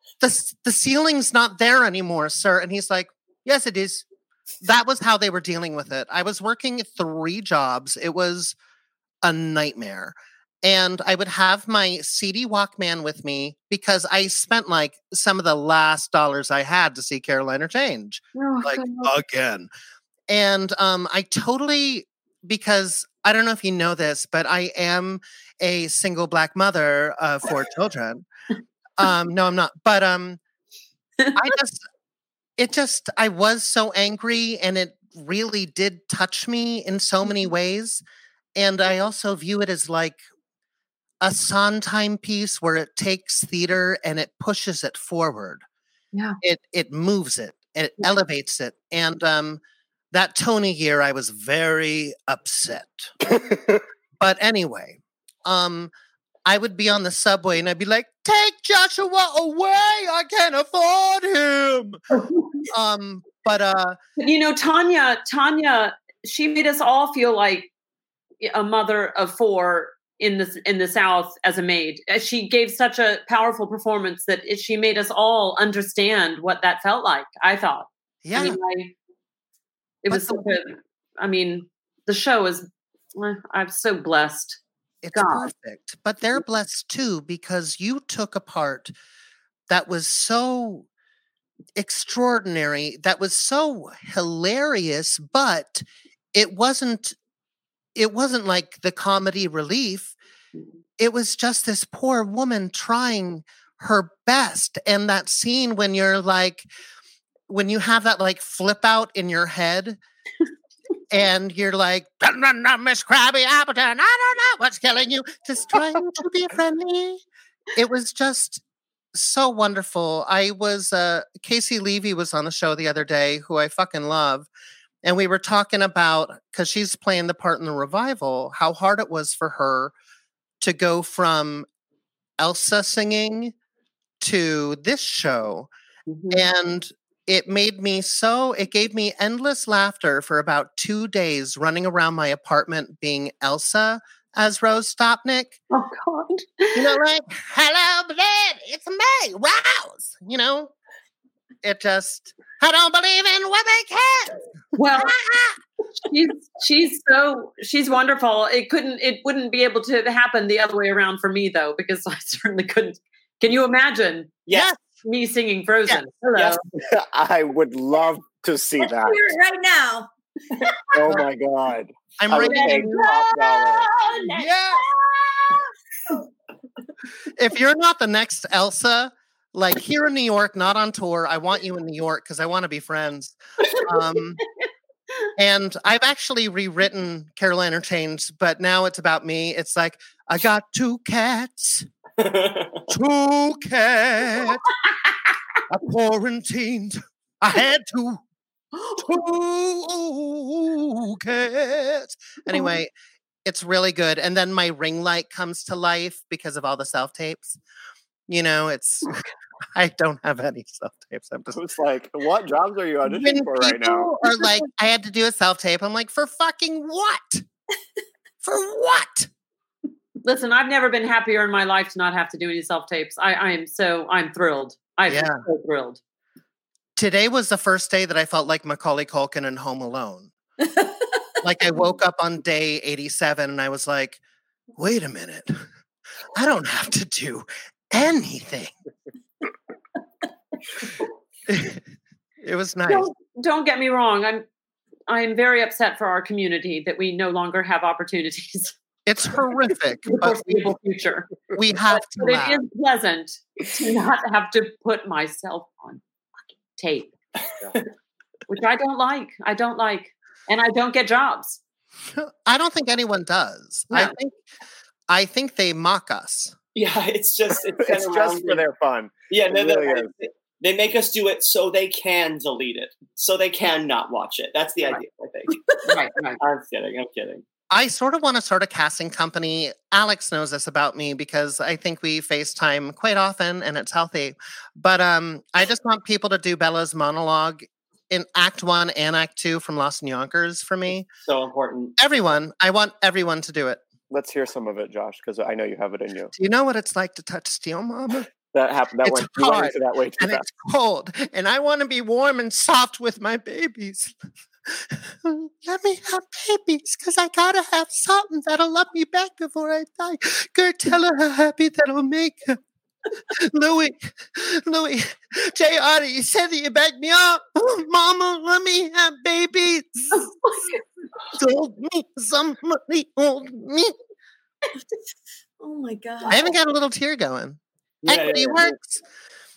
"the The ceiling's not there anymore, sir," and he's like, "Yes, it is." that was how they were dealing with it. I was working three jobs. It was a nightmare. And I would have my CD Walkman with me because I spent like some of the last dollars I had to see Caroline or Change Oh, like God. again. And um, I totally because I don't know if you know this, but I am a single black mother of four children. Um, no, I'm not. But um, I just, it just, I was so angry, and it really did touch me in so many ways. And I also view it as like a Sondheim piece where it takes theater and it pushes it forward. Yeah. It it moves it and it elevates it. And um that Tony year I was very upset. But anyway, um I would be on the subway and I'd be like, take Joshua away. I can't afford him. um, but uh you know, Tonya, Tonya, she made us all feel like a mother of four in the in the South as a maid. Uh, She gave such a powerful performance that it, she made us all understand what that felt like. I thought. yeah. I mean, I, it But was. the- such a- I mean, the show is. eh, I'm so blessed. It's God. perfect. But they're blessed too because you took a part that was so extraordinary, that was so hilarious, but it wasn't it wasn't like the comedy relief. It was just this poor woman trying her best. And that scene when you're like when you have that like flip out in your head and you're like, "Dun, dun, dun, Miss Krabby Appleton, I don't know what's killing you. Just trying to be friendly. It was just so wonderful. I was uh Caissie Levy was on the show the other day, who I fucking love. And we were talking about because she's playing the part in the revival, how hard it was for her to go from Elsa singing to this show Mhm. and it made me so it gave me endless laughter for about two days running around my apartment being elsa as rose stopnick Oh God. you know like hello blood it's me rose you know it just i don't believe in women can Well, she's she's so she's wonderful. It couldn't it wouldn't be able to happen the other way around for me though, because I certainly couldn't. Can you imagine Yes. me singing Frozen? Hello. Yes. I would love to see Let's that. hear it right now. Oh my god. i'm I ready pay top dollar. yeah if you're not the next elsa like here in new york not on tour i want you in new york because i want to be friends. Um and i've actually rewritten Carol change but now it's about me it's like i got two cats two cats i quarantined i had two two cats. Anyway it's really good and then my ring light comes to life because of all the self tapes you know it's i don't have any self tapes i'm just It's like, what jobs are you when auditioning for right now? Or like i had to do a self tape i'm like for fucking what for what Listen, I've never been happier in my life to not have to do any self tapes. I, I am so I'm thrilled. I'm Yeah. so thrilled. Today was the first day that I felt like Macaulay Culkin in Home Alone. like I woke up on day 87 and I was like, wait a minute. I don't have to do anything. it was nice. Don't, don't get me wrong. I'm I'm very upset for our community that we no longer have opportunities It's horrific, the but we, foreseeable future. we have to But laugh. it is pleasant to not have to put myself on tape, which I don't like. I don't like, and I don't get jobs. I don't think anyone does. I think I think they mock us. Yeah, it's just it's, it's just for their fun. Yeah, no, It no, really they- they make us do it so they can delete it, so they can not watch it. That's the Right. idea, I think. Right, right. I'm kidding. I'm kidding. I sort of want to start a casting company. Alex knows this about me because I think we FaceTime quite often and it's healthy. But um, I just want people to do Bella's monologue in Act One and Act Two from Lost in Yonkers for me. So important. Everyone, I want everyone to do it. Let's hear some of it, Josh, because I know you have it in you. Do you know what it's like to touch steel, Mama? That happened. That It's went, you went hard, into that way too And fast. it's cold, and I want to be warm and soft with my babies. Let me have babies, because I gotta have something that'll love me back before I die. Gert, tell her how happy that'll make her. Louis, Louis, Jay Otter, you said that you backed me up. Oh, mama, let me have babies. Hold me, somebody hold me. oh my god. Oh I haven't got a little tear going. Yeah, yeah, Equity yeah. works.